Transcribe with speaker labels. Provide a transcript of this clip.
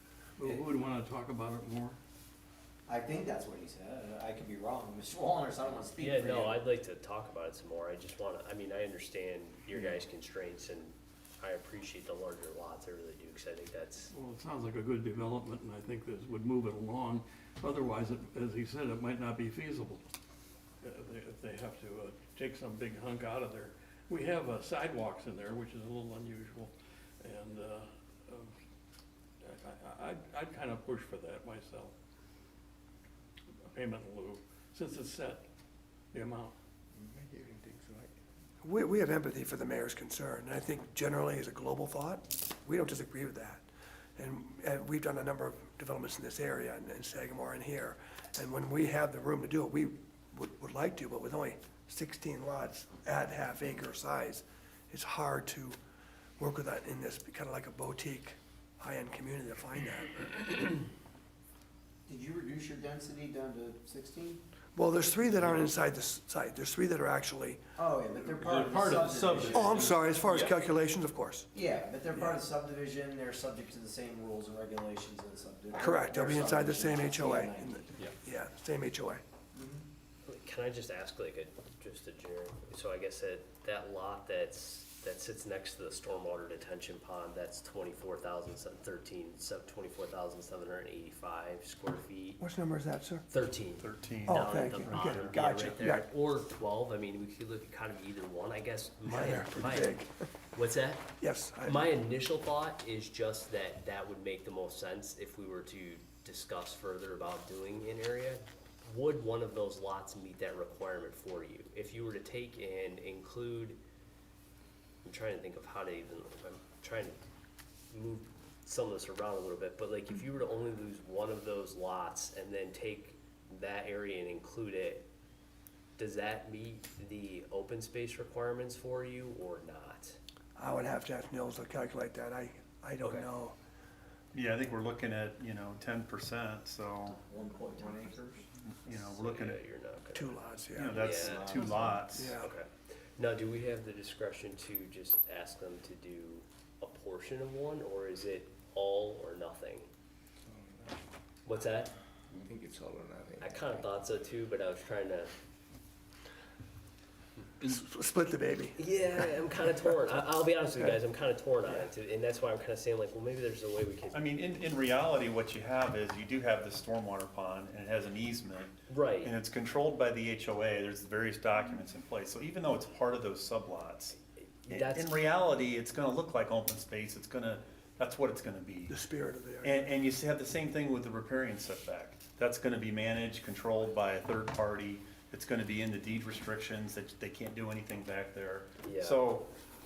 Speaker 1: Who who would wanna talk about it more?
Speaker 2: I think that's what he said, I could be wrong, Mr. Wallner, so I don't wanna speak for
Speaker 3: Yeah,
Speaker 2: you.
Speaker 3: no, I'd like to talk about it some more, I just wanna, I mean, I understand your guys' constraints and I appreciate the larger lots, I really do, cause I think that's,
Speaker 1: Well, it sounds like a good development, and I think this would move it along. Otherwise, it- as he said, it might not be feasible. uh, they- If they have to uh, take some big hunk out of there. We have uh, sidewalks in there, which is a little unusual, and uh, um, I- I- I'd, I'd kind of push for that myself. A Payment in lieu, since it's set, the amount.
Speaker 4: We, we have empathy for the mayor's concern, and I think generally as a global thought, we don't disagree with that. And, and we've done a number of developments in this area, and in Sagamore and here, and when we have the room to do it, we would, would like to, but with only sixteen lots at half acre size, it's hard to work with that in this, kind of like a boutique, high-end community to find that.
Speaker 2: Did you reduce your density down to sixteen?
Speaker 4: Well, there's three that aren't inside this site, there's three that are actually,
Speaker 2: Oh, yeah, but they're
Speaker 5: They're
Speaker 2: part of
Speaker 5: part
Speaker 2: the
Speaker 5: of the
Speaker 2: subdivision.
Speaker 4: oh, I'm sorry, as far as
Speaker 5: Yeah.
Speaker 4: calculations, of course.
Speaker 2: Yeah, but they're part of subdivision, they're subject to the same rules and regulations as subdivision.
Speaker 4: Correct, they'll be inside the same HOA, in the-
Speaker 5: Yeah.
Speaker 4: yeah, same HOA.
Speaker 3: can I just ask like a, just a generic, so I guess that, that lot that's, that sits next to the stormwater detention pond, that's twenty-four thousand, thirteen, sub, twenty-four thousand, seven hundred and eighty-five square feet,
Speaker 4: What number is that, sir?
Speaker 3: thirteen.
Speaker 5: Thirteen.
Speaker 4: Oh,
Speaker 3: down at
Speaker 4: thank
Speaker 3: the
Speaker 4: you. Okay,
Speaker 3: bottom, yeah,
Speaker 4: gotcha,
Speaker 3: right there.
Speaker 4: yeah.
Speaker 3: Or twelve, I mean, we could look at kind of either one, I guess, my,
Speaker 4: they're pretty
Speaker 3: my,
Speaker 4: big.
Speaker 3: what's that?
Speaker 4: Yes, I-
Speaker 3: My initial thought is just that that would make the most sense if we were to discuss further about doing an area. Would one of those lots meet that requirement for you? If you were to take and include, I'm trying to think of how to even, I'm trying to move some of this around a little bit, but like if you were to only lose one of those lots and then take that area and include it, does that meet the open space requirements for you or not?
Speaker 4: I would have to ask Nils to calculate that, I, I don't
Speaker 3: Okay.
Speaker 4: know.
Speaker 5: Yeah, I think we're looking at, you know, ten percent, so,
Speaker 2: One point one acres.
Speaker 5: you know,
Speaker 3: So,
Speaker 5: we're looking
Speaker 3: yeah,
Speaker 5: at,
Speaker 3: You're not gonna.
Speaker 4: Two lots,
Speaker 5: you know,
Speaker 4: yeah.
Speaker 5: that's
Speaker 3: Yeah.
Speaker 5: two lots.
Speaker 4: Yeah.
Speaker 3: Okay. Now, do we have the discretion to just ask them to do a portion of one, or is it all or nothing? What's that?
Speaker 6: I think it's all or nothing.
Speaker 3: I kinda thought so too, but I was trying to,
Speaker 4: S- Split the baby.
Speaker 3: yeah, I'm kinda torn. I, I'll be honest with you guys, I'm kinda torn on it, too, and that's why I'm kinda saying like, well, maybe there's a way we can.
Speaker 5: I mean, in, in reality, what you have is you do have this stormwater pond and it has an easement
Speaker 3: Right,
Speaker 5: and it's controlled by the HOA. There's various documents in place. So even though it's part of those sublots, i-
Speaker 3: that's,
Speaker 5: in reality, it's gonna look like open space. It's gonna, that's what it's gonna be.
Speaker 4: The spirit of the area.
Speaker 5: And, and you have the same thing with the riparian setback. That's gonna be managed, controlled by a third party. It's gonna be in the deed restrictions, that they can't do anything back there.
Speaker 3: Yeah.
Speaker 5: So,